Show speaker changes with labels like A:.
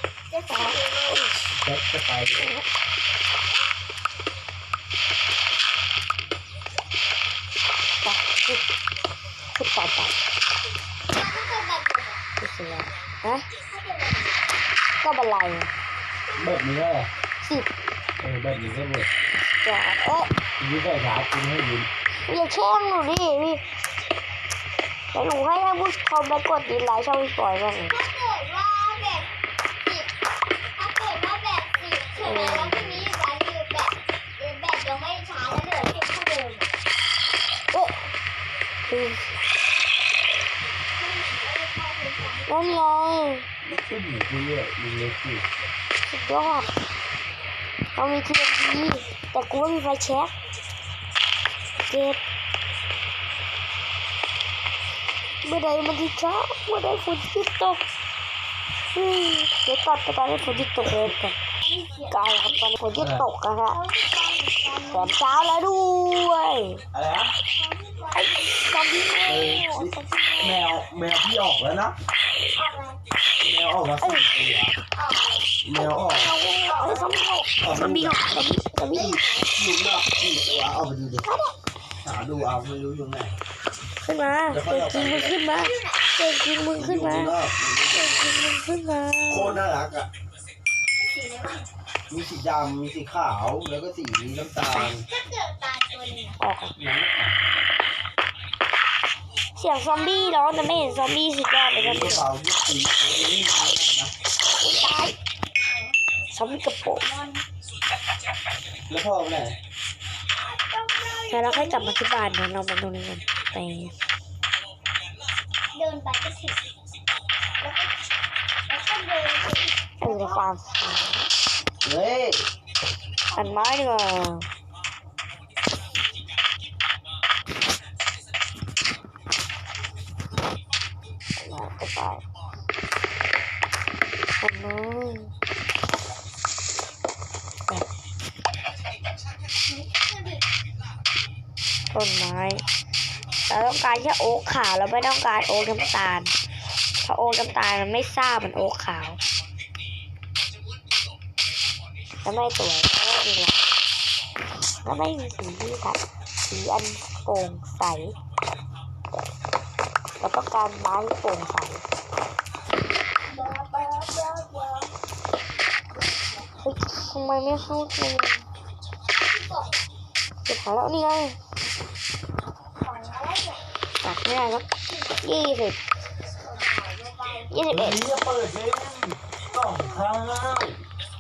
A: แจ็คจะไป
B: ไปขุดขุดต่อไปขุดเสร็จแล้วฮะ ก็บันไล
A: แบบนี้แหละ
B: สิบ
A: เออแบบนี้ก็หมด
B: จอดเอ๊ะ
A: นี่ก็ขาคุณให้ยืน
B: อย่าแช่งหนูดิพี่แต่หนูให้ท่านผู้ชมไปกดดีไลค์ช่องพี่ปอยบ้าง
C: ถ้าเกิดว่าแบบสิบถ้าเกิดว่าแบบสิบใช่ไหมแล้วทีนี้อยู่แล้วคือแบบแบบยังไม่ช้าแล้วเหลือสิบเท่าเดิม
B: เอ๊ะคือนั่นไง
A: ขึ้นหนูคุยอะมึงเล็กสิ
B: สุดยอดเรามีทีมดีแต่กูไม่มีไฟแช็กเก็บเมื่อใดมันจะช้าเมื่อใดฝนจะตกเดี๋ยวตัดไปตอนนี้ฝนจะตกเลยกันกายครับตอนนี้ฝนจะตกอะฮะแถมเช้าแล้วด้วย
A: อะไรนะ
B: ไอ้ซอมบี้
A: เออแมวแมวพี่ออกแล้วนะ วออกมาสิตัวแมวออก
B: ซอมบี้ออกซอมบี้ออกซอมบี้ซอมบี้
A: อยู่นอกสี่ตัวเอาไปดูดิหาดูเอาไม่รู้อยู่ไหน
B: ขึ้นมาเด็กกินมึงขึ้นมาเด็กกินมึงขึ้นมา
A: อยู่นอก
B: เด็กกินมึงขึ้นมา
A: โคตรน่ารักอะมีสีดำมีสีขาวแล้วก็สีน้ำตาล
C: ถ้าเกิดตาตัวนึ่ง
B: ออกอะ
A: นั้น
B: เสียงซอมบี้ร้องแต่ไม่เห็นซอมบี้สุดยอดเลย
A: ก
B: นะ
A: ระเป๋าที่ตีนี่นะ
B: ตายซอมบี้กระโปง
A: แล้วพ่อไปไหน
B: แล้วเราค่อยกลับมาที่บ้านนะเรามาตรงนี้กันไป
C: เดินไปก็ถึงแล้วก็แล้วก็เดินไปอีก
B: เออฟาม
A: เฮ้ย
B: อันไม้ดีกว่าแล้วก็ไป อันนู้นต้นไม้เราต้องการแค่โอ๊กขาวเราไม่ต้องการโอ๊กน้ำตาลเพราะโอ๊กน้ำตาลมันไม่ซ่าเหมือนโอ๊กขาวแล้วไม่สวยแล้วไม่มีแล้วไม่มีสีที่สัดสีอันโปร่งใสเราต้องการไม้โปร่งใส
C: ไม
B: ไม่เข้าตรง
C: ที่บอก
B: เก็บแล้วนี่ไงตัดไม่ได้แล้วยี่สิบยี่สิบเอ็ด
A: นี่จะเปิดเล่นกล่อง